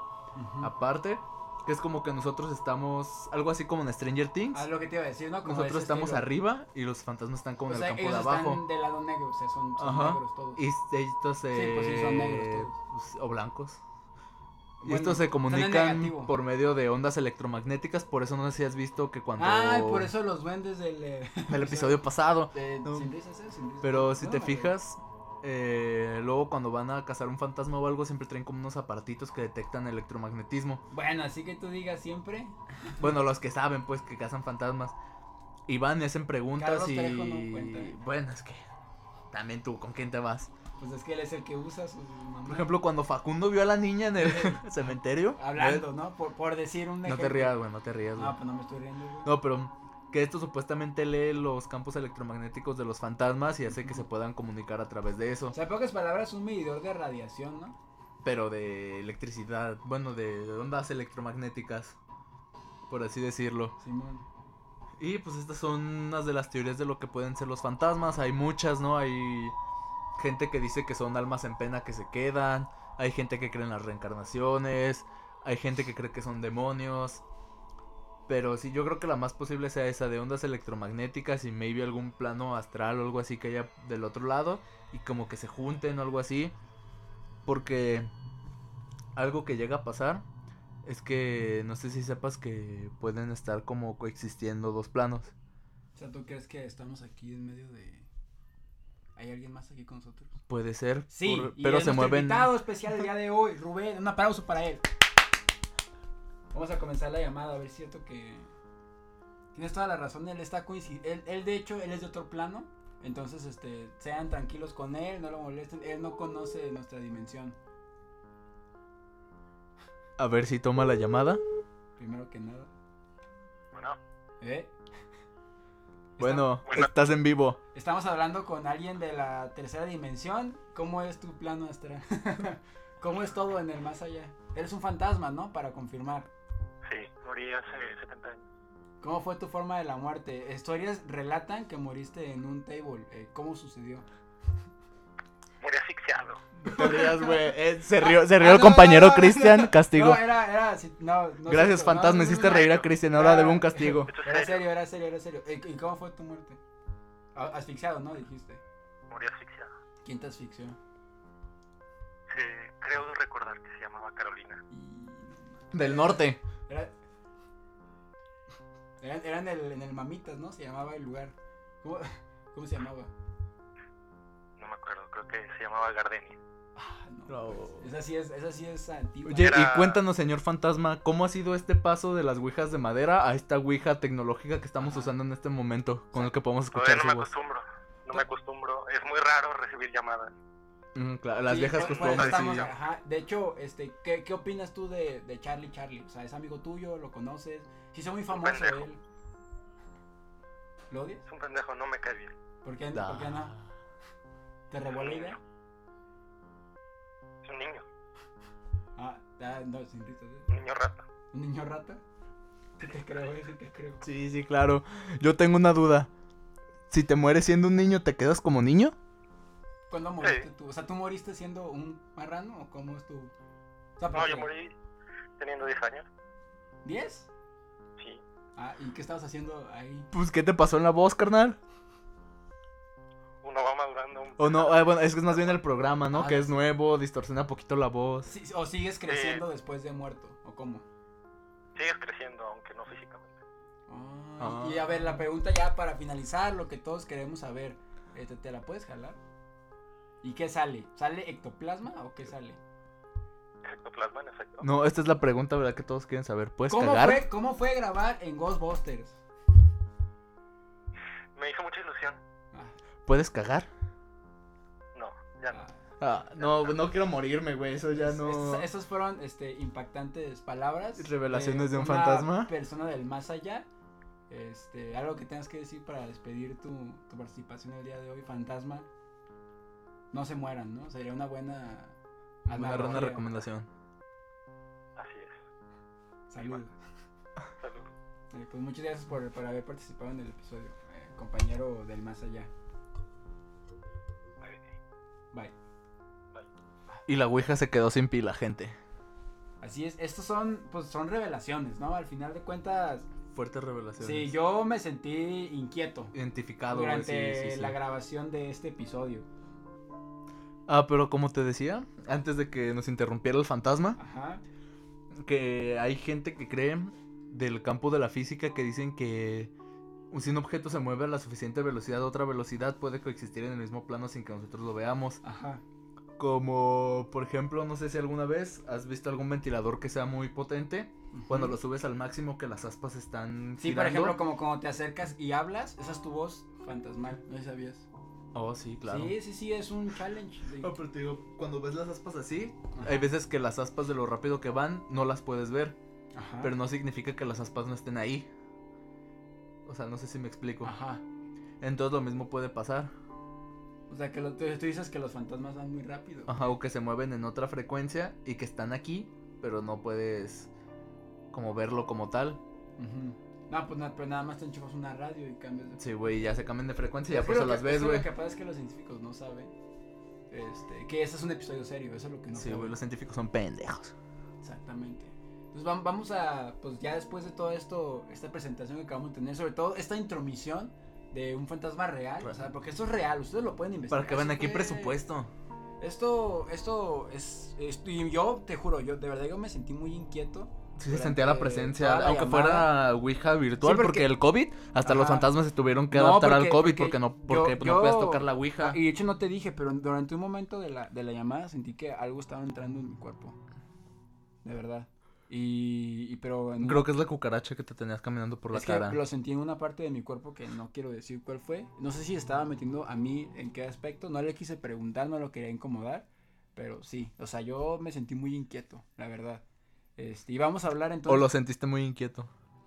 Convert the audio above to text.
Ujú. aparte, que es como que nosotros estamos, algo así como en Stranger Things, Ah, lo que te iba a decir, ¿no? Como nosotros ese estamos estilo. arriba y los fantasmas están como O en sea, el campo ellos de abajo. están del lado negro, o sea, son, son Ajá. negros todos. Y s- estos se... Sí, pues sí, son negros todos. pues, O blancos. y Bueno, estos están se en comunican negativo. por medio de ondas electromagnéticas, por eso no sé si has visto que cuando... Ay, por eso los duendes del... eh, El episodio pasado. de- No. sin risas, eh, sin risas. Pero si No, te no, fijas, eh, luego cuando van a cazar un fantasma o algo, siempre traen como unos aparatitos que detectan electromagnetismo. Bueno, así que tú digas siempre. Bueno, los que saben, pues, que cazan fantasmas. Y van y hacen preguntas Carlos y... Trejo no cuenta, ¿eh? bueno, es que... También tú, ¿con quién te vas? Pues es que él es el que usa su mamá. Por ejemplo, cuando Facundo vio a la niña en el cementerio... ¿ves? hablando, ¿no? Por, por decir un eh, No ejemplo. te rías, güey, no te rías, güey. No, pues no me estoy riendo. güey. No, pero que esto supuestamente lee los campos electromagnéticos de los fantasmas y hace que se puedan comunicar a través de eso. O sea, en pocas palabras, un medidor de radiación, ¿no? Pero de electricidad, bueno, de ondas electromagnéticas, por así decirlo. Simón. Y pues estas son unas de las teorías de lo que pueden ser los fantasmas. Hay muchas, ¿no? Hay gente que dice que son almas en pena que se quedan. Hay gente que cree en las reencarnaciones. Hay gente que cree que son demonios. Pero sí, yo creo que la más posible sea esa de ondas electromagnéticas y maybe algún plano astral o algo así que haya del otro lado. Y como que se junten o algo así. Porque algo que llega a pasar es que no sé si sepas que pueden estar como coexistiendo dos planos. O sea, ¿tú crees que estamos aquí en medio de. ¿Hay alguien más aquí con nosotros? Puede ser. Sí, por- y pero es se nuestro mueven. invitado especial el día de hoy, Rubén. Un aplauso para él. Vamos a comenzar la llamada, a ver, cierto que. Tienes toda la razón, él está coincidiendo. Él, él, de hecho, él es de otro plano. Entonces, este, sean tranquilos con él, no lo molesten. Él no conoce nuestra dimensión, A ver si toma la llamada. primero que nada. Bueno, ¿Eh? Bueno, Bueno. estás en vivo. Estam- Estamos hablando con alguien de la tercera dimensión. ¿Cómo es tu plano astral? ¿Cómo es todo en el más allá? Eres un fantasma, ¿no? Para confirmar. sí, morí hace 70 años. ¿Cómo fue tu forma de la muerte? Historias relatan que moriste en un table. eh, ¿Cómo sucedió? Morí asfixiado. Te rías, güey. Eh, se rió, se Ah, rió el no, compañero no, no, Cristian. Castigo. No, era, era, sí, no, no Gracias, cierto, fantasma. no, no, Hiciste no, reír a no. Cristian. Ahora Ah. debo un castigo. Esto es Era serio. serio, era serio, era serio. Eh, ¿Y cómo fue tu muerte? A- Asfixiado, ¿no? Dijiste. Morí asfixiado. ¿Quién te asfixió? Sí, creo recordar que se llamaba Carolina. Y- Del norte. Era, era, era en, el, en el Mamitas, ¿no? Se llamaba el lugar. ¿Cómo, cómo se llamaba? No me acuerdo, creo que se llamaba Gardenia. Ah, no. No. pues, Esa sí es, esa sí es antigua. Oye, Era- y cuéntanos, señor fantasma, ¿cómo ha sido este paso de las ouijas de madera a esta ouija tecnológica que estamos Ajá. usando en este momento? Con el que podemos Todavía escuchar no su me voz. Ah. acostumbro. No me acostumbro. Es muy raro recibir llamadas. Mm, claro, las Sí, pues, viejas bueno, costumbres. estamos- sí. ajá. De hecho, este, ¿qué, qué opinas tú de, de Charlie Charlie? O sea, es amigo tuyo, lo conoces. Sí, soy muy famoso pendejo. él. ¿Lo odias? Es un pendejo, no me cae bien. ¿Por qué, Da. ¿por qué no? ¿Te robó la idea? Es un niño, Ah, ah, no, sin risas, ¿eh? un niño rata. ¿Un niño rata? Sí te creo, eh, sí te creo. Sí, sí, claro. Yo tengo una duda. Si te mueres siendo un niño, ¿te quedas como niño? ¿Cuándo moriste tú? O sea, ¿tú moriste siendo un marrano o cómo es tu...? O sea, No, porque- yo morí teniendo 10 años. ¿Diez? Sí. Ah, ¿y qué estabas haciendo ahí? Pues, ¿qué te pasó en la voz, carnal? Uno va madurando. un- O no, eh, bueno, es que es más bien el programa, ¿no? Ah, que es sí. nuevo, distorsiona poquito la voz. Sí, ¿O sigues creciendo después de muerto? ¿O cómo? Sigues creciendo, aunque no físicamente. Ah, Ah. Y a ver, la pregunta ya para finalizar, lo que todos queremos saber, eh, ¿te, te la puedes jalar? ¿Y qué sale? ¿Sale ectoplasma o qué sale? Ectoplasma, en efecto. No, esta es la pregunta, ¿verdad? Que todos quieren saber. ¿Puedes ¿Cómo cagar? fue, ¿Cómo fue grabar en Ghostbusters? Me hizo mucha ilusión. Ah, ¿Puedes cagar? No, ya no. ah. Ah, no, no quiero morirme, güey. Eso ya Es- no. Estas, estas fueron este, impactantes palabras. Revelaciones de un una fantasma. Persona del más allá. Este, algo que tengas que decir para despedir tu, tu participación el día de hoy, fantasma. No se mueran, ¿no? Sería una buena. Una, analogía. una recomendación. Así es. Salud. Salud. Eh, pues muchas gracias por, por haber participado en el episodio, eh, compañero del más allá. Bye. Y la Ouija se quedó sin pila, gente. Así es, estos son, pues son revelaciones, ¿no? Al final de cuentas, Fuertes revelaciones. sí, yo me sentí inquieto. Identificado, güey, durante sí, sí, sí. la grabación de este episodio. Ah, pero como te decía, antes de que nos interrumpiera el fantasma, Ajá. que hay gente que cree del campo de la física que dicen que un- si un objeto se mueve a la suficiente velocidad, otra velocidad puede coexistir en el mismo plano sin que nosotros lo veamos. Ajá. Como, por ejemplo, no sé si alguna vez has visto algún ventilador que sea muy potente. Cuando lo subes al máximo que las aspas están Sí, por ejemplo, girando. como cuando te acercas y hablas, esa es tu voz fantasmal, no sabías. Oh, sí, claro. Sí, sí, sí, es un challenge. de- No, pero te digo, cuando ves las aspas así, Ajá. hay veces que las aspas de lo rápido que van no las puedes ver, Ajá. pero no significa que las aspas no estén ahí. O sea, no sé si me explico. Ajá. Entonces lo mismo puede pasar. O sea, que lo- tú, tú dices que los fantasmas van muy rápido. Ajá, o que se mueven en otra frecuencia y que están aquí, pero no puedes como verlo como tal. Ujú. No, pues, na- pues nada más te enchufas una radio y cambias de... Sí, güey, ya se cambian de frecuencia y Es ya que por eso lo que- las es ves, que güey. Lo que pasa es que los científicos no saben este, que ese es un episodio serio, eso es lo que no Sí, saben. güey, los científicos son pendejos. Exactamente. Entonces vam- vamos a, pues ya después de todo esto, esta presentación que acabamos de tener, sobre todo esta intromisión de un fantasma real, Real. o sea, porque esto es real, ustedes lo pueden investigar. Para que vean Eso aquí fue- presupuesto. Esto, esto es, esto- y yo te juro, yo de verdad yo me sentí muy inquieto. Sí, se sentía la durante presencia, toda la aunque fuera Ouija virtual, Sí, porque- porque... el COVID, hasta los Ajá. fantasmas se tuvieron que No, adaptar porque- al COVID porque porque, no, yo- porque pues no yo- podías tocar la Ouija. Ah, y de hecho no te dije, pero durante un momento de la, de la llamada sentí que algo estaba entrando en mi cuerpo. De verdad. Y, y pero en un- Creo que es la cucaracha que te tenías caminando por la es cara. que lo sentí en una parte de mi cuerpo que no quiero decir cuál fue. No sé si estaba metiendo a mí en qué aspecto. No le quise preguntar, no lo quería incomodar. Pero sí, o sea, yo me sentí muy inquieto, la verdad. Este, y vamos a hablar O entonces. lo sentiste muy inquieto.